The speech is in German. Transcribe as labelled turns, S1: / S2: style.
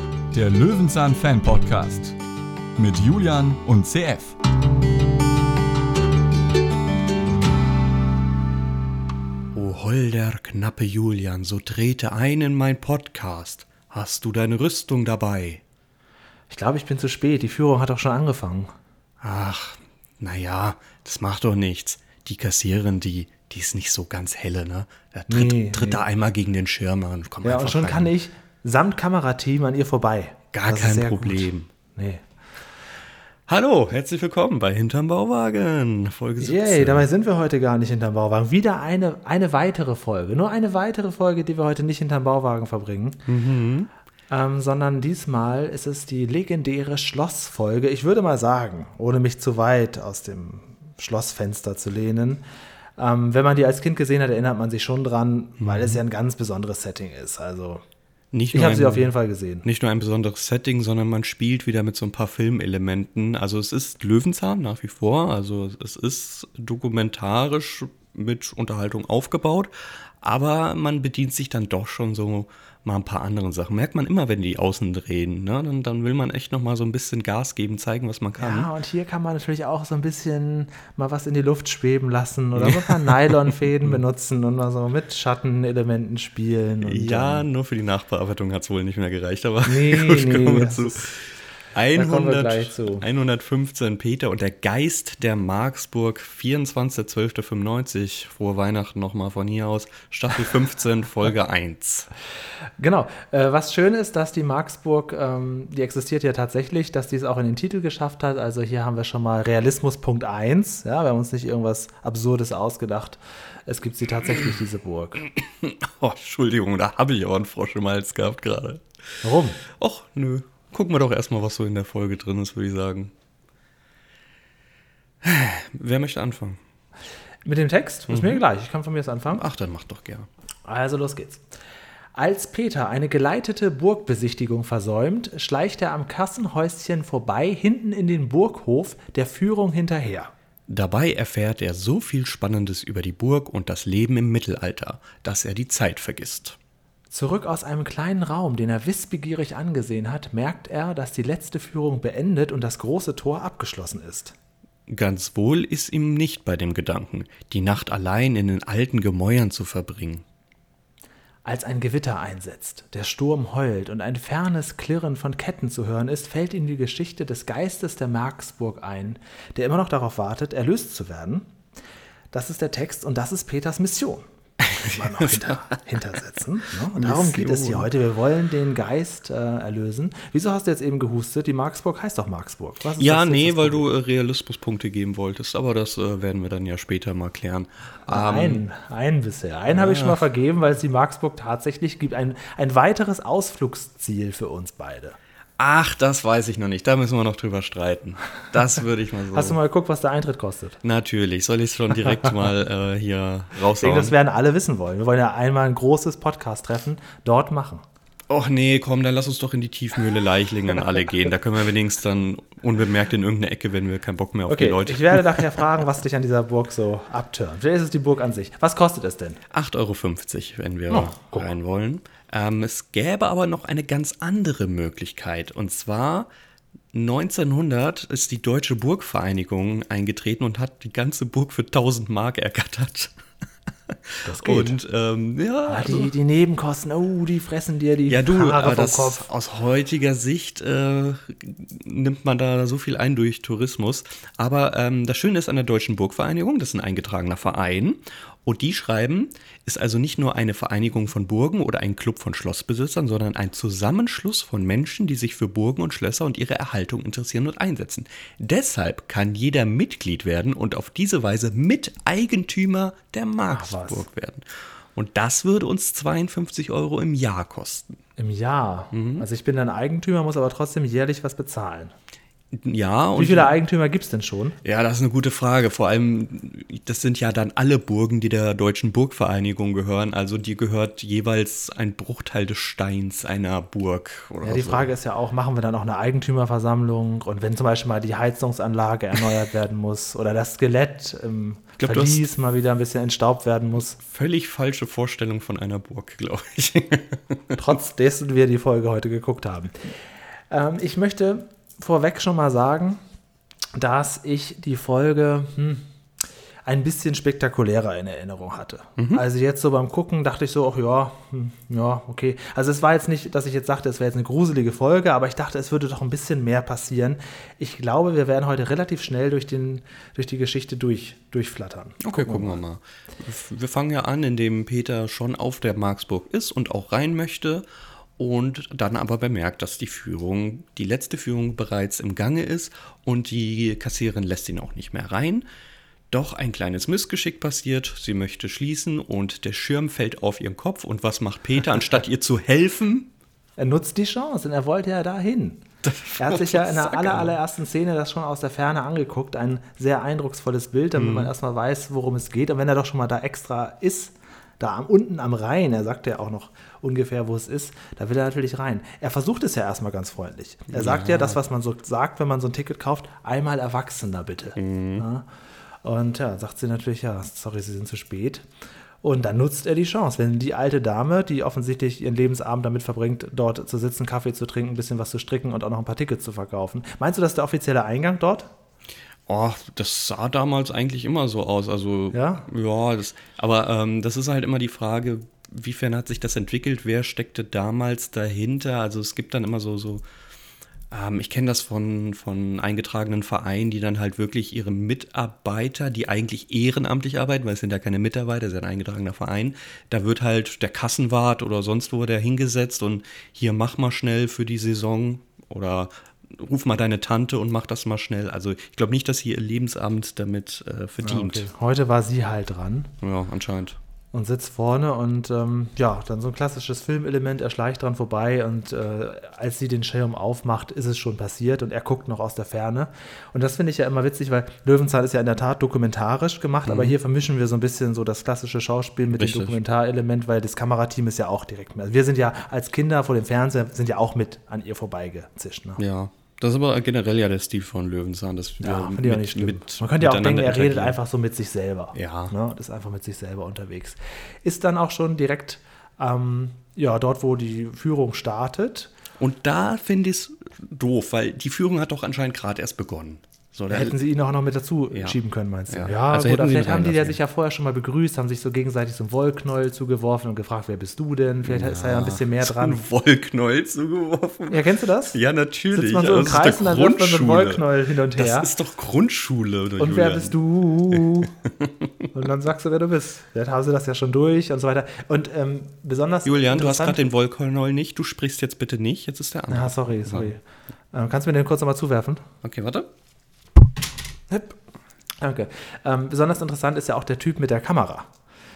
S1: Der Löwenzahn Fan Podcast mit Julian und CF.
S2: O holder knappe Julian, so trete ein in mein Podcast. Hast du deine Rüstung dabei?
S3: Ich glaube, ich bin zu spät. Die Führung hat doch schon angefangen.
S2: Ach, naja, das macht doch nichts. Die Kassiererin, die, die ist nicht so ganz helle, ne? Da tritt,
S3: Nee,
S2: tritt
S3: nee.
S2: da einmal gegen den Schirm und kommt
S3: Ja,
S2: einfach
S3: und schon
S2: rein.
S3: kann ich samt Kamerateam an ihr vorbei.
S2: Gar
S3: Das
S2: kein Problem.
S3: Gut. Nee.
S2: Hallo, herzlich willkommen bei Hinterm Bauwagen, Folge 17.
S3: Yay, dabei sind wir heute gar nicht hinterm Bauwagen. Wieder eine, eine weitere Folge. Nur eine weitere Folge, die wir heute nicht hinterm Bauwagen verbringen.
S2: Mhm.
S3: Ähm, sondern diesmal ist es die legendäre Schlossfolge. Ich würde mal sagen, ohne mich zu weit aus dem Schlossfenster zu lehnen. Ähm, wenn man die als Kind gesehen hat, erinnert man sich schon dran, weil
S2: Mhm.
S3: es ja ein ganz besonderes Setting ist. Also,
S2: nicht
S3: ich habe sie auf jeden Fall gesehen.
S2: Nicht nur ein besonderes Setting, sondern man spielt wieder mit so ein paar Filmelementen. Also es ist Löwenzahn nach wie vor. Also es ist dokumentarisch mit Unterhaltung aufgebaut. Aber man bedient sich dann doch schon so mal ein paar anderen Sachen. Merkt man immer, wenn die außen drehen. Ne? Dann, dann will man echt noch mal so ein bisschen Gas geben, zeigen, was man kann.
S3: Ja, und hier kann man natürlich auch so ein bisschen mal was in die Luft schweben lassen oder so ein paar Nylonfäden benutzen und mal so mit Schattenelementen spielen. Und,
S2: Ja, nur für die Nachbearbeitung hat es wohl nicht mehr gereicht, aber
S3: Nee,
S2: gut,
S3: nee, das
S2: zu.
S3: ist-
S2: 100,
S3: gleich zu.
S2: 115 Peter und der Geist der Marksburg, 24.12.95. Frohe Weihnachten nochmal von hier aus. Staffel 15, Folge 1.
S3: Genau. Äh, was schön ist, dass die Marksburg, ähm, die existiert ja tatsächlich, dass die es auch in den Titel geschafft hat. Also hier haben wir schon mal Realismus Punkt 1. Ja, wir haben uns nicht irgendwas Absurdes ausgedacht. Es gibt sie tatsächlich, diese Burg.
S2: Oh, Entschuldigung, da habe ich aber einen Frosch im Hals gehabt gerade.
S3: Warum?
S2: Och, nö. Gucken wir doch erstmal, was so in der Folge drin ist, würde ich sagen. Wer möchte anfangen?
S3: Mit dem Text? Ist mir gleich. Ich kann von mir aus anfangen.
S2: Ach, dann mach doch gern.
S3: Also los geht's. Als Peter eine geleitete Burgbesichtigung versäumt, schleicht er am Kassenhäuschen vorbei, hinten in den Burghof, der Führung hinterher.
S2: Dabei erfährt er so viel Spannendes über die Burg und das Leben im Mittelalter, dass er die Zeit vergisst.
S3: Zurück aus einem kleinen Raum, den er wissbegierig angesehen hat, merkt er, dass die letzte Führung beendet und das große Tor abgeschlossen ist.
S2: Ganz wohl ist ihm nicht bei dem Gedanken, die Nacht allein in den alten Gemäuern zu verbringen.
S3: Als ein Gewitter einsetzt, der Sturm heult und ein fernes Klirren von Ketten zu hören ist, fällt ihm die Geschichte des Geistes der Marksburg ein, der immer noch darauf wartet, erlöst zu werden. Das ist der Text und das ist Peters Mission. Mal noch hinter, hintersetzen. Ne? Und darum geht es hier heute. Wir wollen den Geist äh, erlösen. Wieso hast du jetzt eben gehustet? Die Marksburg heißt doch Marksburg.
S2: Ja,
S3: das
S2: nee, weil du äh, Realismuspunkte geben wolltest, aber das äh, werden wir dann ja später mal klären. Ähm,
S3: Einen, einen bisher. Einen habe ich schon mal vergeben, weil es die Marksburg tatsächlich gibt. Ein, ein weiteres Ausflugsziel für uns beide.
S2: Ach, das weiß ich noch nicht, da müssen wir noch drüber streiten. Das würde ich mal so.
S3: Hast du mal geguckt, was der Eintritt kostet?
S2: Natürlich, soll ich es schon direkt mal äh, hier
S3: Ich denke,
S2: raushauen?
S3: das werden alle wissen wollen. Wir wollen ja einmal ein großes Podcast-Treffen dort machen.
S2: Och nee, komm, dann lass uns doch in die Tiefmühle Leichlingen alle gehen. Da können wir wenigstens dann unbemerkt in irgendeine Ecke, wenn wir keinen Bock mehr auf die
S3: Okay,
S2: Leute
S3: ich werde nachher fragen, was dich an dieser Burg so abtönt. Wer ist es die Burg an sich? Was kostet es denn?
S2: 8,50 Euro, wenn wir
S3: Oh,
S2: rein wollen. Ähm, es gäbe aber noch eine ganz andere Möglichkeit. Und zwar 1900 ist die Deutsche Burgvereinigung eingetreten und hat die ganze Burg für 1000 Mark ergattert.
S3: Das
S2: Und ähm, ja,
S3: Ah,
S2: also,
S3: die, die Nebenkosten, oh, die fressen dir die
S2: ja du,
S3: Haare
S2: aber
S3: vom Kopf.
S2: aus heutiger Sicht äh, nimmt man da so viel ein durch Tourismus. Aber ähm, das Schöne ist an der Deutschen Burgvereinigung, das ist ein eingetragener Verein. Und die schreiben, ist also nicht nur eine Vereinigung von Burgen oder ein Club von Schlossbesitzern, sondern ein Zusammenschluss von Menschen, die sich für Burgen und Schlösser und ihre Erhaltung interessieren und einsetzen. Deshalb kann jeder Mitglied werden und auf diese Weise Miteigentümer der Marksburg werden. Und das würde uns 52 Euro im Jahr kosten.
S3: Im Jahr.
S2: Mhm.
S3: Also ich bin dann Eigentümer, muss aber trotzdem jährlich was bezahlen.
S2: Ja, und
S3: Wie viele Eigentümer gibt es denn schon?
S2: Ja, das ist eine gute Frage. Vor allem, das sind ja dann alle Burgen, die der Deutschen Burgvereinigung gehören. Also die gehört jeweils ein Bruchteil des Steins einer Burg.
S3: Ja, die
S2: so.
S3: Frage ist ja auch, machen wir dann auch eine Eigentümerversammlung und wenn zum Beispiel mal die Heizungsanlage erneuert werden muss oder das Skelett im
S2: glaub,
S3: Verlies mal wieder ein bisschen entstaubt werden muss,
S2: Völlig falsche Vorstellung von einer Burg, glaube ich.
S3: trotz dessen wir die Folge heute geguckt haben. Ähm, ich möchte vorweg schon mal sagen, dass ich die Folge hm, ein bisschen spektakulärer in Erinnerung hatte. Also jetzt so beim Gucken dachte ich so, ach ja, hm, ja, okay. Also es war jetzt nicht, dass ich jetzt sagte, es wäre jetzt eine gruselige Folge, aber ich dachte, es würde doch ein bisschen mehr passieren. Ich glaube, wir werden heute relativ schnell durch, den, durch die Geschichte durch, durchflattern.
S2: Okay, gucken wir mal. Wir fangen ja an, indem Peter schon auf der Marksburg ist und auch rein möchte und dann aber bemerkt, dass die Führung, die letzte Führung bereits im Gange ist und die Kassiererin lässt ihn auch nicht mehr rein. Doch ein kleines Missgeschick passiert, sie möchte schließen und der Schirm fällt auf ihren Kopf und was macht Peter, anstatt ihr zu helfen?
S3: Er nutzt die Chance und er wollte ja dahin. Er hat sich ja in der aller, allerersten Szene das schon aus der Ferne angeguckt. Ein sehr eindrucksvolles Bild, damit man erstmal weiß, worum es geht. Und wenn er doch schon mal da extra ist, da am, unten am Rhein, er sagt ja auch noch ungefähr, wo es ist, da will er natürlich rein. Er versucht es ja erstmal ganz freundlich. Er sagt ja das, was man so sagt, wenn man so ein Ticket kauft, einmal Erwachsener bitte. Ja. Und ja, sagt sie natürlich, ja, sorry, Sie sind zu spät. Und dann nutzt er die Chance. Wenn die alte Dame, die offensichtlich ihren Lebensabend damit verbringt, dort zu sitzen, Kaffee zu trinken, ein bisschen was zu stricken und auch noch ein paar Tickets zu verkaufen. Meinst du, das ist der offizielle Eingang dort?
S2: Oh, das sah damals eigentlich immer so aus. Also,
S3: Ja?
S2: ja das, aber ähm, das ist halt immer die Frage, wiefern hat sich das entwickelt? Wer steckte damals dahinter? Also, es gibt dann immer so, so ähm, ich kenne das von, von eingetragenen Vereinen, die dann halt wirklich ihre Mitarbeiter, die eigentlich ehrenamtlich arbeiten, weil es sind ja keine Mitarbeiter, es ist ja ein eingetragener Verein, da wird halt der Kassenwart oder sonst wo der hingesetzt und hier mach mal schnell für die Saison oder ruf mal deine Tante und mach das mal schnell. Also ich glaube nicht, dass sie ihr Lebensabend damit äh, verdient.
S3: Okay. Heute war sie halt dran
S2: Ja, anscheinend.
S3: Und sitzt vorne und ähm, ja, dann so ein klassisches Filmelement, er schleicht dran vorbei und äh, als sie den Schirm aufmacht, ist es schon passiert und er guckt noch aus der Ferne. Und das finde ich ja immer witzig, weil Löwenzahn ist ja in der Tat dokumentarisch gemacht, aber hier vermischen wir so ein bisschen so das klassische Schauspiel mit
S2: Richtig.
S3: dem Dokumentarelement, weil das Kamerateam ist ja auch direkt mit. Also wir sind ja als Kinder vor dem Fernseher, sind ja auch mit an ihr vorbeigezischt. Ne?
S2: Ja. Das ist aber generell ja der Stil von Löwenzahn, dass wir
S3: Ja, finde ich auch nicht
S2: mit-
S3: Man könnte ja auch denken, er redet einfach so mit sich selber.
S2: Ja.
S3: Ne? und Ist einfach mit sich selber unterwegs. Ist dann auch schon direkt ähm, ja, dort, wo die Führung startet.
S2: Und da finde ich es doof, weil die Führung hat doch anscheinend gerade erst begonnen. So, da
S3: Hätten sie ihn auch noch mit dazu
S2: Ja.
S3: schieben können, meinst du?
S2: Ja.
S3: Ja,
S2: Also ihn
S3: vielleicht haben die ja
S2: reinlassen.
S3: sich ja vorher schon mal begrüßt, haben sich so gegenseitig so einen Wollknäuel zugeworfen und gefragt, wer bist du denn? Vielleicht ist da ja ein bisschen mehr dran.
S2: Ein Wollknäuel zugeworfen.
S3: Ja, kennst du das?
S2: Ja, natürlich.
S3: Sitzt man so im
S2: Also, ist
S3: Kreis und dann wirft man so einen. Wollknäuel hin und her.
S2: Das ist doch Grundschule, oder
S3: Und wer
S2: Julian?
S3: bist du? und dann sagst du, wer du bist. Vielleicht haben sie das ja schon durch und so weiter. Und ähm, besonders.
S2: Julian, du hast gerade den Wollknäuel nicht. Du sprichst jetzt bitte nicht. Jetzt ist der andere.
S3: Ah, sorry, sorry. Ähm, kannst du mir den kurz nochmal zuwerfen?
S2: Okay, warte.
S3: Danke. Ähm, besonders interessant ist ja auch der Typ mit der Kamera.